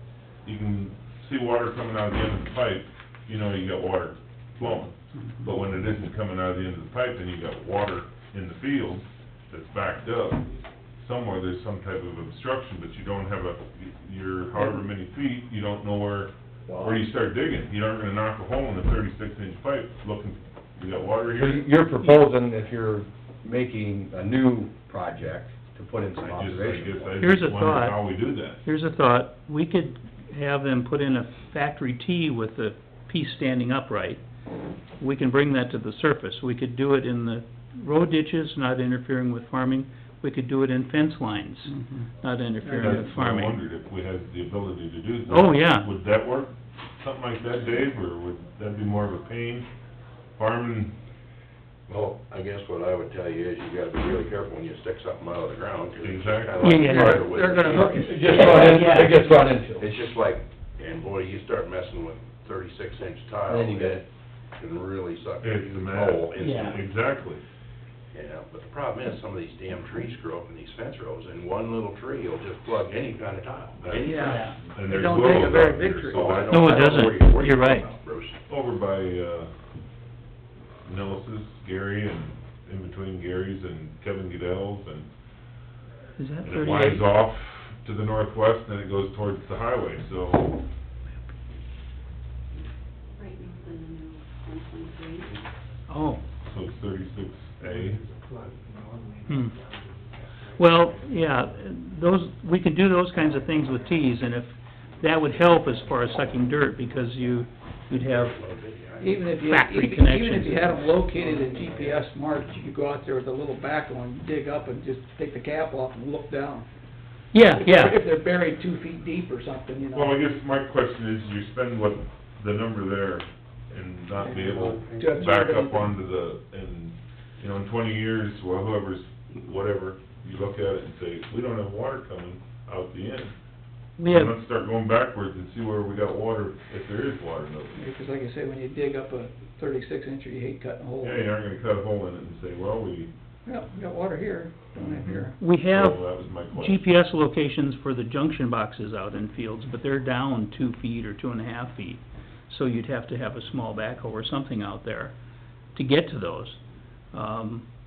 you can see water coming out of the end of the pipe, you know you got water flowing. But when it isn't coming out of the end of the pipe, then you got water in the field that's backed up. Somewhere there's some type of obstruction, but you don't have a, you're however many feet, you don't know where, where you start digging. You aren't gonna knock a hole in a thirty-six inch pipe looking, you got water So here. you're proposing if you're making a new project to put in some I just, I observation guess points. I Here's a just wonder thought. how we do that. here's a thought, we could have them put in a factory tee with the piece standing upright. We can bring that to the surface, we could do it in the road ditches, not interfering with farming, we could do it in fence lines, Mhm. not interfering That's with what I farming. wondered, if we had the ability to do that. Oh, yeah. Would that work, something like that, Dave, or would that be more of a pain? Farming, Well, I guess what I would tell you is you gotta be really careful when you stick something out of the ground, 'cause it's just kinda Exactly. like. Yeah, yeah. water with They're it. gonna hook It just run in, it gets run into. It's just like, and boy, you start messing with thirty-six inch tile, Then you get- it can really suck a it's a huge mess. hole into Yeah. Exactly. Yeah, but the problem is, some of these damn trees grow up in these fence rows, and one little tree will just plug any kind of tile, any kind. Yeah. And It there's don't take a willows very out big there, tree. so Oh, I I- don't- No, it I don't know where doesn't. where You're talking right. about, Bruce. Over by, uh, Nellis's, Gary, and in between Gary's and Kevin Goodell's, and Is that and it winds thirty-eight? off to the northwest, and then it goes towards the highway, so Right now, the new one point three. Oh, So it's thirty-six A. hmm. Well, yeah, those, we can do those kinds of things with tees, and if, that would help as far as sucking dirt, because you, you'd have, Even if you, Factory even even connections. if you had them located and GPS marked, you could go out there with a little backhoe and dig up and just take the cap off and look down. yeah, yeah. If they're buried two feet deep or something, you know. Well, I guess my question is, you spend what, the number there and not be able To to absorb back up anything. onto the, and, you know, in twenty years, well, whoever's, whatever, you look at it and say, we don't have water coming out the end. We have, And Let's start going backwards and see where we got water, if there is water though. Because like I say, when you dig up a thirty-six incher, you hate cutting holes. Yeah, you aren't gonna cut a hole in it and say, well, we, Yeah, we got water here, don't have here. we well, have that was my question. GPS locations for the junction boxes out in fields, but they're down two feet or two and a half feet. So you'd have to have a small backhoe or something out there to get to those. Um,